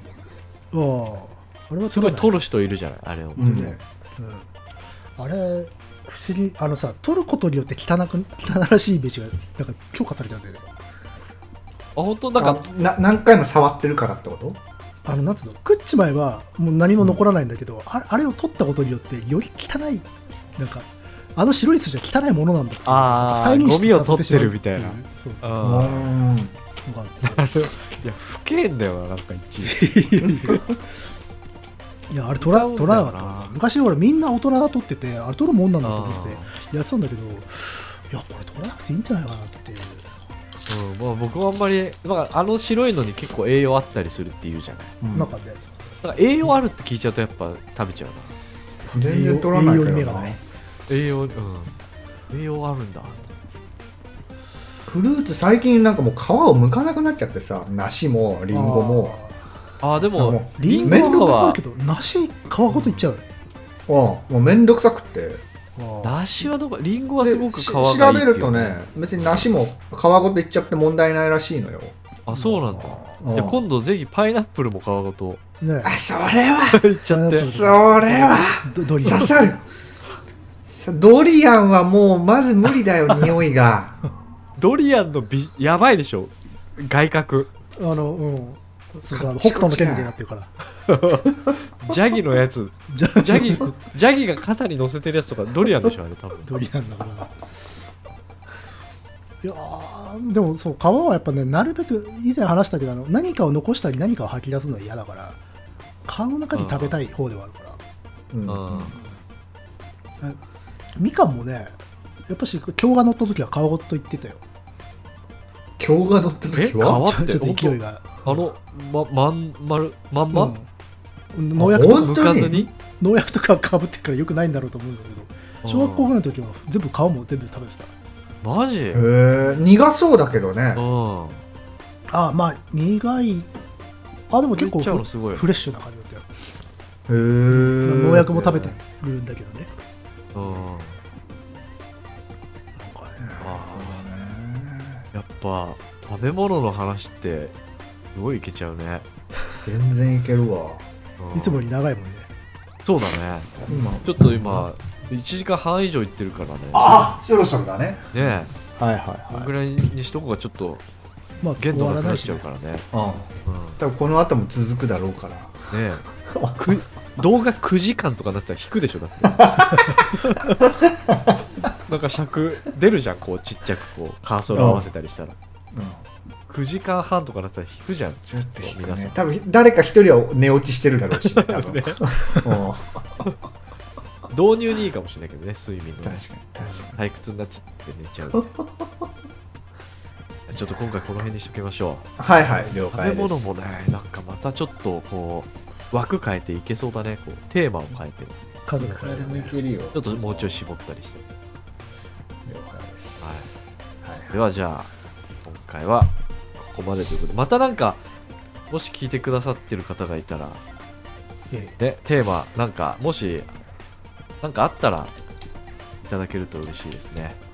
よあああれはすごい取るる人いるじゃないあれを、うんね、うん、あれ不思議あのさ取ることによって汚く汚らしいイメージがなんか強化されちゃうんだよねあ本当なんかあな何回も触ってるからってことあのなんつうの食っちまえばもう何も残らないんだけど、ああれを取ったことによってより汚いなんかあの白い筋は汚いものなんだっていうあー再認識させしまうゴミを取ってるみたいなってうそうそうあそうーうんのがあっていや不敬だよななんか一いやあれ取ら歌うんだ取よならなかったのさ昔ほらみんな大人が取っててあれ取るもんなんだと思っあてやってたんだけどいやこれ取らなくていいんじゃないかなっていううんまあ、僕はあんまり、まあ、あの白いのに結構栄養あったりするっていうじゃないうん中でなんか栄養あるって聞いちゃうとやっぱ食べちゃうな全栄養然取らない栄養けに目がどなない栄養うん栄養あるんだフルーツ最近なんかもう皮を剥かなくなっちゃってさ梨もリンゴもあーででももリリンンゴゴめんとかはわはかるけど梨皮ごといっちゃううんもうめんどくさくって梨はどうかリンゴはですごく皮しがいいっていう調べるとね別に梨も皮ごといっちゃって問題ないらしいのよあそうなんだうんいや今度ぜひパイナップルも皮ごとねあそれは いっちゃってパイナッそ れはドドリアン刺さるさドリアンはもうまず無理だ よ匂いがドリアンのびやばいでしょ外角あのうんそうそうあのこっち北斗の剣みたいになってるからジャギのや つじゃあジャギジャギが肩に乗せてるやつとかドリアンでしょあれ多分ドリアンだから。いやーでもそう皮はやっぱねなるべく以前話したけどあの何かを残したり何かを吐き出すのは嫌だから皮の中で食べたい方ではあるから、うんうんみかんもねやっぱし今日が乗った時は皮ごと言ってたよ今日が乗ったえ時は皮っちょてっと勢いが、あのままん丸まんま、うん、農薬とあか本向当かにずに農薬とかかぶってっからよくないんだろうと思うんだけど小学校ぐらいの時は全部皮も全部食べてたマジへえ苦そうだけどねうんああまあ苦いあでも結食構っちゃうのすごいよフレッシュな感じだったよへえ農農薬も食べてるんだけどねうんあなんかねあやっぱ食べ物の話ってすごいいけちゃうね、全然いけるわうんいつもより長いもんねそうだね今ちょっと今1時間半以上いってるからねあそろそろだねねえはいはいこのはぐらいにしとこうがちょっとまあ限終度わならくななっいし、ちゃうねか、らねいうんうんね多分この後も続くだろうからえく動画9時間とかだったら引くでしょだってなんか尺出るじゃんこうちっちゃくこうカーソル合わせたりしたらうん9時間半とかだったら引くじゃんちょっと引く皆さねん多分誰か一人は寝落ちしてるだろうし ね多分うん確か導入にいいかもしれないけどね睡眠の、にね、確かに退屈になっちゃって寝 ちゃうちょっと今回この辺にしときましょうはいはい了食解べです物もねなんかまたちょっとこう枠変えていけそうだねこうテーマを変えてち家族こだよれでもいねけるよょっともうちょい絞ったりして、了解ですははいい、ではじゃあ今回はここまでということでまたなんかもし聞いてくださってる方がいたら、いやいやね、テーマなんかもしなんかあったらいただけると嬉しいですね